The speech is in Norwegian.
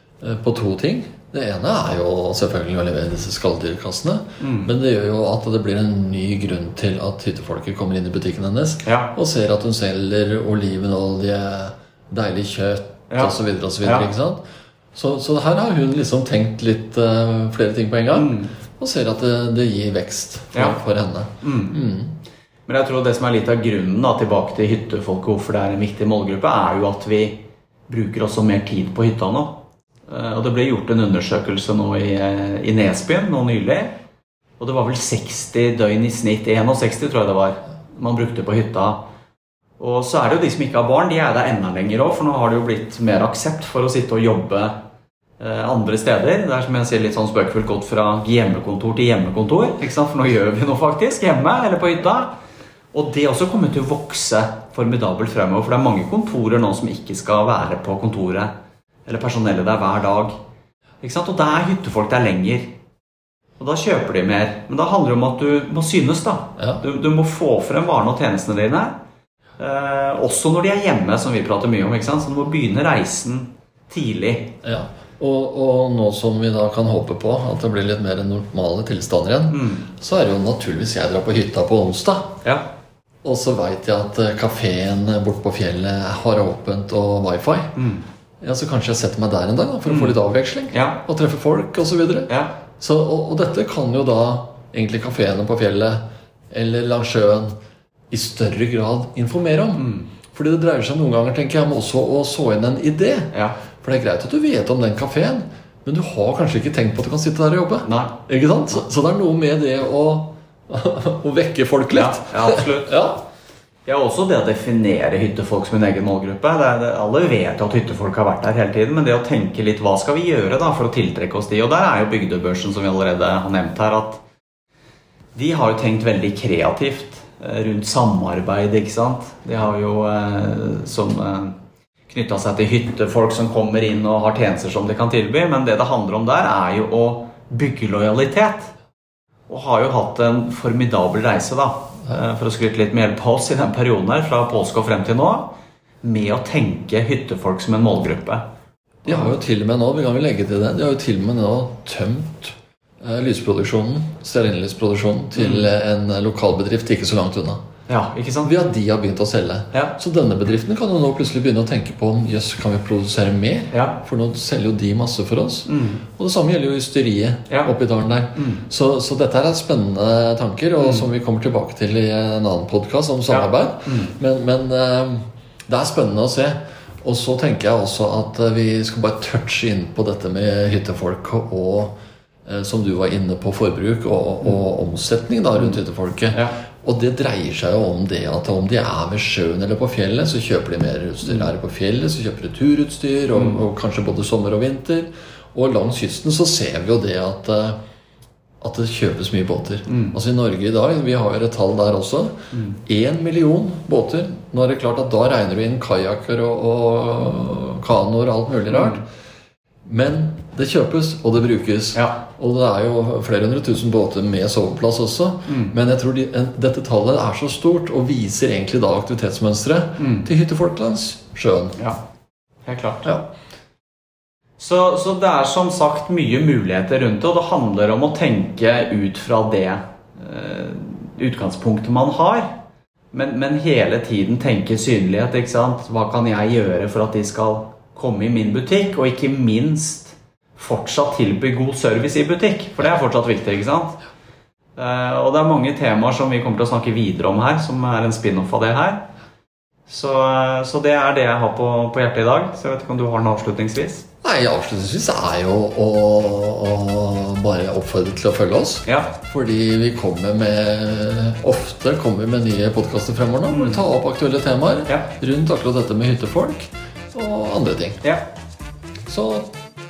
eh, på to ting. Det ene er jo selvfølgelig å levere disse skalldyrkassene. Mm. Men det gjør jo at det blir en ny grunn til at hyttefolket kommer inn i butikken hennes Ja. og ser at hun selger olivenolje, deilig kjøtt Ja. osv. osv. Ja. Så, så her har hun liksom tenkt litt eh, flere ting på en gang. Og ser at det, det gir vekst for, Mm. Ja. Mm. for henne. Men jeg tror det som er litt av grunnen da, tilbake til hyttefolket, hvorfor det er en viktig målgruppe, er jo at vi bruker også mer tid på hytta nå. Eh, Og det ble gjort en undersøkelse nå i, eh, i Nesbyen nå nylig. Og det var vel 60 døgn i snitt. 61 tror jeg det var. Man brukte på hytta. Og så er det jo de som ikke har barn, de er der enda lenger òg, for nå har det jo blitt mer aksept for å sitte og jobbe eh, andre steder. Det er som jeg sier litt sånn spøkefullt gått fra hjemmekontor til hjemmekontor. ikke sant? For nå gjør vi noe faktisk, hjemme eller på hytta. Og det også kommer til å vokse formidabelt fremover, for det er mange kontorer nå som ikke skal være på kontoret, eller personellet der hver dag. Ikke sant? Og da er hyttefolk der lenger. Og da kjøper de mer. Men da handler det om at du må synes, da. Ja. Du, du må få frem varene og tjenestene dine. Eh, også når de er hjemme, som vi prater mye om. Ikke sant? Så du må begynne reisen tidlig. Ja, og, og nå som vi da kan håpe på at det blir litt mer normale tilstander igjen, Mm. så er det jo naturligvis jeg drar på hytta på onsdag. Ja. Og så veit jeg at kafeen borte på fjellet har åpent og wifi. Ja, Så kanskje jeg setter meg der en dag da, for å få litt avveksling. Mm. Ja. Og treffe folk osv. Så videre. ja. Så, og, og dette kan jo da egentlig kafeene på fjellet eller langs sjøen i større grad informere om. Mm. Fordi det dreier seg noen ganger tenker jeg, om også å så inn en idé. Ja. For det er greit at du vet om den kafeen, men du har kanskje ikke tenkt på at du kan sitte der og jobbe. Nei. Ikke sant? Så, så det er noe med det å, å vekke folk Ja, litt. ja absolutt. Ja. Ja, også det å definere hyttefolk som en egen målgruppe. Det er, det, alle vet jo at hyttefolk har vært der hele tiden, men det å tenke litt hva skal vi gjøre da for å tiltrekke oss de? Og der er jo Bygdebørsen, som vi allerede har nevnt her, at de har jo tenkt veldig kreativt eh, rundt samarbeid, ikke sant. De har jo eh, som eh, knytta seg til hyttefolk som kommer inn og har tjenester som de kan tilby, men det det handler om der, er jo å bygge lojalitet. Og har jo hatt en formidabel reise, da. eh, For å skryte litt med hjelp av oss i den perioden her, fra påske og frem til nå. Med å tenke hyttefolk som en målgruppe. De har jo til og med nå vi kan vel legge til det, de har jo til og med nå tømt eh, lysproduksjonen, stearinlysproduksjonen, til Mm. eh, en lokalbedrift ikke så langt unna. Ja, ikke sant? Ved at de har begynt å selge. Ja. Så denne bedriften kan jo nå plutselig begynne å tenke på om jøss, kan vi produsere mer? Ja. Mm. For nå selger jo de masse for oss. Og det samme gjelder jo ysteriet Ja. oppe i dalen der. Så, så dette her er spennende tanker, og som vi kommer tilbake til i en annen podkast om samarbeid. Men, men eh, det er spennende å se. Og så tenker jeg også at eh, vi skal bare touche inn på dette med hyttefolk og eh, som du var inne på, forbruk og, og omsetning da rundt hyttefolket. Ja. Og det dreier seg jo om det at om de er ved sjøen eller på fjellet, så kjøper de mer utstyr. Er de på fjellet, så kjøper de turutstyr, og, og kanskje både sommer og vinter. Og langs kysten så ser vi jo det at, eh, at det kjøpes mye båter. Altså I Norge i dag, vi har jo et tall der også, én million båter. Nå er det klart at da regner du inn kajakker og, og kanoer og alt mulig rart. Men det kjøpes, og det brukes. Ja. Og det er jo flere hundre tusen båter med soveplass også. Men jeg tror de, en, dette tallet er så stort og viser egentlig da aktivitetsmønsteret til hyttefolk langs sjøen. Ja, helt klart. Ja. Så, så det er som sagt mye muligheter rundt det, og det handler om å tenke ut fra det eh, utgangspunktet man har. Men, men hele tiden tenke synlighet. ikke sant? Hva kan jeg gjøre for at de skal komme i min butikk? Og ikke minst fortsatt tilby god service i butikk, for det er fortsatt viktig. ikke sant? Eh, og det er mange temaer som vi kommer til å snakke videre om her, som er en spin-off av det her. Så, eh, så det er det jeg har på, på hjertet i dag. Så jeg vet ikke om du har den avslutningsvis? Nei, avslutningsvis er jo å, å bare oppfordre til å følge oss. Ja. Fordi vi kommer med Ofte kommer vi med nye podkaster fremover nå. Hvor vi tar opp aktuelle temaer Ja. rundt akkurat dette med hyttefolk og andre ting. ja. Så